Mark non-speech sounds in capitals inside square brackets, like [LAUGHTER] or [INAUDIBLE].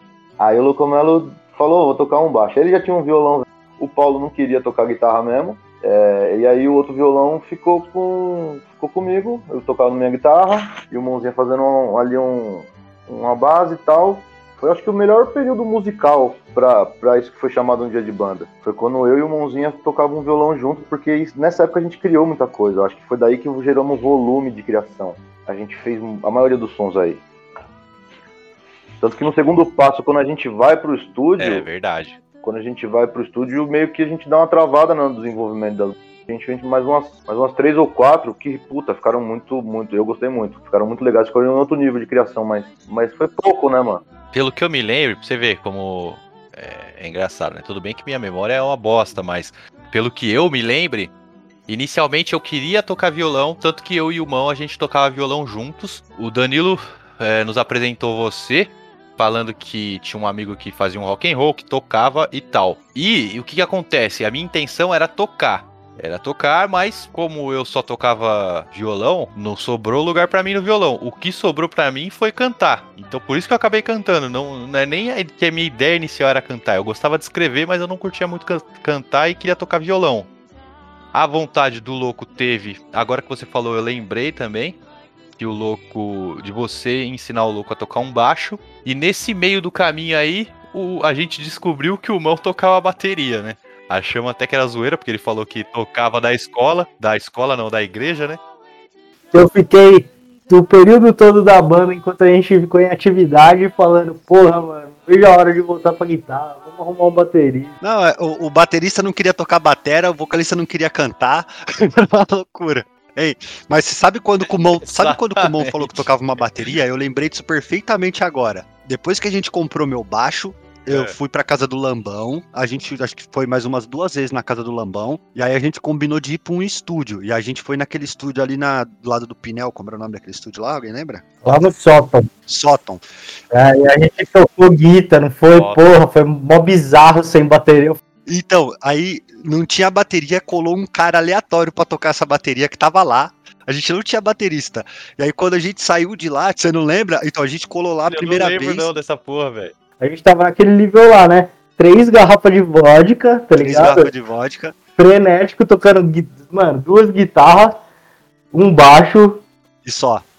Aí o Locomelo falou, vou tocar um baixo. Ele já tinha um violão, o Paulo não queria tocar guitarra mesmo. É, e aí o outro violão ficou com ficou comigo, eu tocava minha guitarra e o Mãozinha fazendo um- ali um, uma base e tal. Foi acho que o melhor período musical pra, pra isso que foi chamado um dia de banda. Foi quando eu e o Mãozinha tocavam um violão junto, porque isso- nessa época a gente criou muita coisa. Eu acho que foi daí que geramos volume de criação. A gente fez a maioria dos sons aí. Tanto que no segundo passo, quando a gente vai pro estúdio, É verdade. quando a gente vai pro estúdio, meio que a gente dá uma travada no desenvolvimento das. A gente fez mais umas, mais umas três ou quatro que, puta, ficaram muito, muito. Eu gostei muito. Ficaram muito legais, ficaram em outro nível de criação, mas, mas foi pouco, né, mano? Pelo que eu me lembro, pra você ver como é, é engraçado, né? Tudo bem que minha memória é uma bosta, mas pelo que eu me lembre, inicialmente eu queria tocar violão, tanto que eu e o Mão a gente tocava violão juntos. O Danilo é, nos apresentou você, falando que tinha um amigo que fazia um rock and roll, que tocava e tal. E, e o que, que acontece? A minha intenção era tocar. Era tocar, mas como eu só tocava violão, não sobrou lugar pra mim no violão. O que sobrou pra mim foi cantar. Então por isso que eu acabei cantando. Não, não é nem a- que a minha ideia inicial era cantar. Eu gostava de escrever, mas eu não curtia muito can- cantar e queria tocar violão. A vontade do louco teve. Agora que você falou, eu lembrei também que o louco de você ensinar o louco a tocar um baixo. E nesse meio do caminho aí, o- a gente descobriu que o mão tocava bateria, né? Achamos até que era zoeira, porque ele falou que tocava da escola. Da escola não, da igreja, né? Eu fiquei do período todo da banda, enquanto a gente ficou em atividade, falando, porra, mano, veja a hora de voltar pra guitarra, vamos arrumar um bateria. Não, é, o, o baterista não queria tocar batera, o vocalista não queria cantar. Era [LAUGHS] uma loucura. Ei, mas você sabe quando o Kumon, sabe quando o Kumon falou que tocava uma bateria? Eu lembrei disso perfeitamente agora. Depois que a gente comprou meu baixo, eu É. fui pra casa do Lambão. A gente acho que foi mais umas duas vezes na casa do Lambão. E aí a gente combinou de ir pra um estúdio. E a gente foi naquele estúdio ali na, do lado do Pinel. Como era o nome daquele estúdio lá? Alguém lembra? Lá no sótão. Sóton. É, e a gente tocou guitarra, não foi? Sótão. Porra, foi mó bizarro sem bateria. Então, aí não tinha bateria, colou um cara aleatório pra tocar essa bateria que tava lá. A gente não tinha baterista. E aí quando a gente saiu de lá, você não lembra? Então a gente colou lá a primeira eu não lembro vez. não dessa porra, velho. A gente tava naquele nível lá, né? Três garrafas de vodka, tá Três ligado? garrafas de vodka. Frenético, tocando, mano, duas guitarras, um baixo, E só.